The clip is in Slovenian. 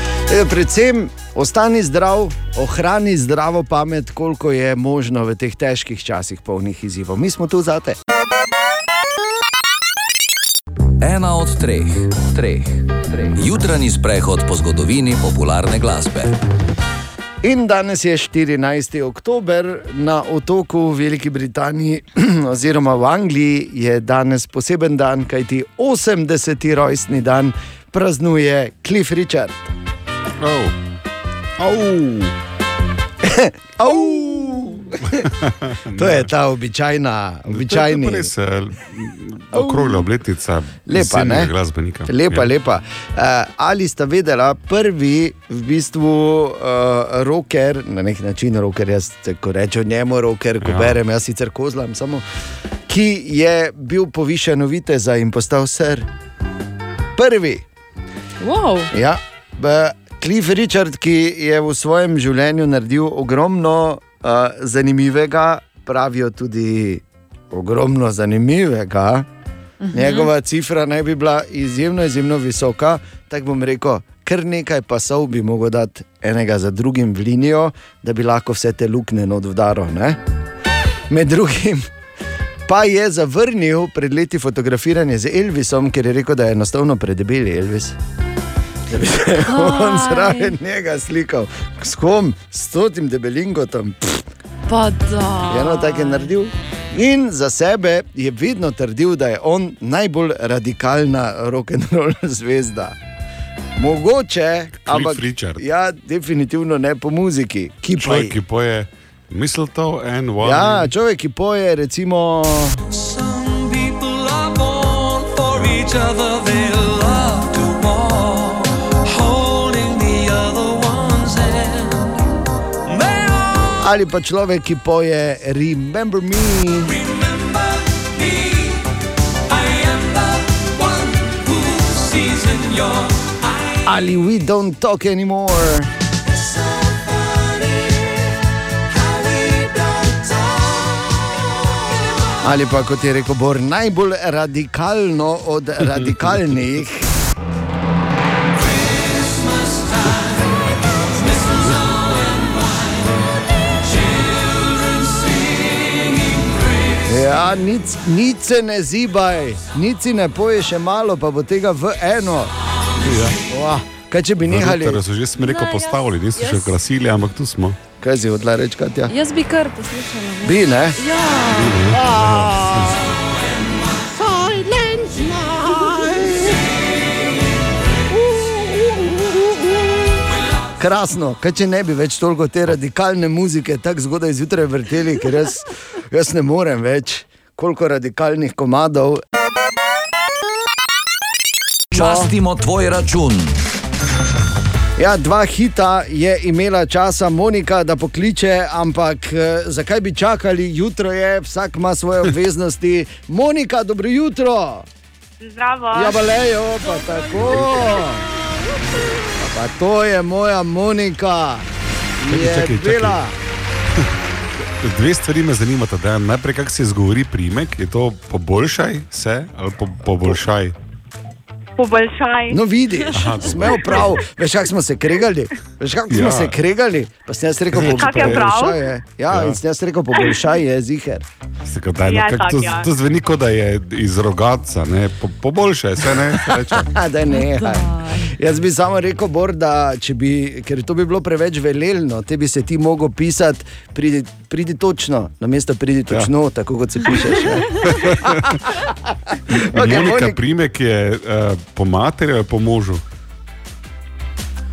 E, Predvsem ostani zdrav, ohrani zdravo pamet, koliko je možno v teh težkih časih, polnih izzivov. Mi smo tu zate. Ena od treh, treh, treh. Jutranji sprehod po zgodovini popularne glasbe. In danes je 14. oktober na otoku v Veliki Britaniji, oziroma v Angliji, je danes poseben dan, kajti 80. rojstni dan praznuje Cliff Richard. Oh. Au. Au. to je ta običajna, običajni. To je res eh, okrogla obletnica Lepa, ne? glasbenika. Lepa, Ja. lepa. Uh, ali sta vedela, prvi v bistvu uh, roker, na nek način roker, jaz ko rečem njemu roker, ko Ja. berem, jaz sicer kozlam samo, ki je bil povišen viteza in postal ser. Prvi. Wow. Ja, Cliff Richard, ki je v svojem življenju naredil ogromno uh, zanimivega, pravijo tudi ogromno zanimivega. Mhm. Njegova cifra naj bi bila izjemno, izjemno visoka. Tako bom rekel, kar nekaj pasov bi mogel dati enega za drugim v linijo, da bi lahko vse te luknje not vdaro. Ne? Med drugim pa je zavrnil pred leti fotografiranje z Elvisom, ker je rekel, da je enostavno predebeli Elvis. Da bi se on zraven njega slikal, s kom, s. Pa da. Eno tako je naredil. In za sebe je vedno trdil, da je on najbolj radikalna rock'n'roll zvezda. Mogoče, ampak Richard. ja, definitivno ne po muziki. Ki pa Človek, je. ki poje mislev en one. Ja, človek, ki poje, recimo. Some people are born for each other, Ali pa človek, ki poje Remember Me. remember me. Ali We Don't Talk Anymore. So we don't talk. Ali pa kot je rekel Bor, najbolj radikalno od radikalnih. Ja, nič, nič se ne zibaj, nič si ne poje še malo, pa bo tega v eno. Ja. Kaj če bi nehali? Ker so že smreko No, postavili, niso še krasili, ampak tu smo. Kaj si odla reči, Katja? Jaz bi kar poslušala. ne. Bi, ne? Ja. Krasno, kaj če ne bi več toliko te radikalne muzike tako zgodaj zjutraj vrteli, ker jaz, jaz ne morem več, koliko radikalnih komadov. Častimo tvoj račun. Ja, dva hita je imela časa Monika, da pokliče, ampak eh, zakaj bi čakali, jutro je, vsak ima svoje obveznosti. Monika, dobro jutro. Zdravo. Ja, balejo, pa tako. Pa to je moja Monika. Čakaj, Je čakaj, čakaj. bila. Dve stvari me zanimata. Da, najprej, kako se izgovori primek, je to poboljšaj se ali po, poboljšaj. Poboljšaj. No, vidiš, smel prav. Veš, kako smo se kregali? Veš, kako smo Ja. se kregali? Pa sem jaz rekel, Kak je prav? poboljšaj je. Ja, Ja. in sem jaz rekel, poboljšaj je ziger. No, Ja, tak, to, ja. to zveni kot da je iz rogaca, ne? po, poboljšaj se, ne? da ne. Jaz bi samo rekel, Bor, da če bi, ker to bi bilo preveč velelno, te bi se ti mogel pisati, pridi, pridi točno, na mesto pridi točno, ja. tako kot se pišeš. Okay, Monika Monik- primek je uh, po materi ali po možu.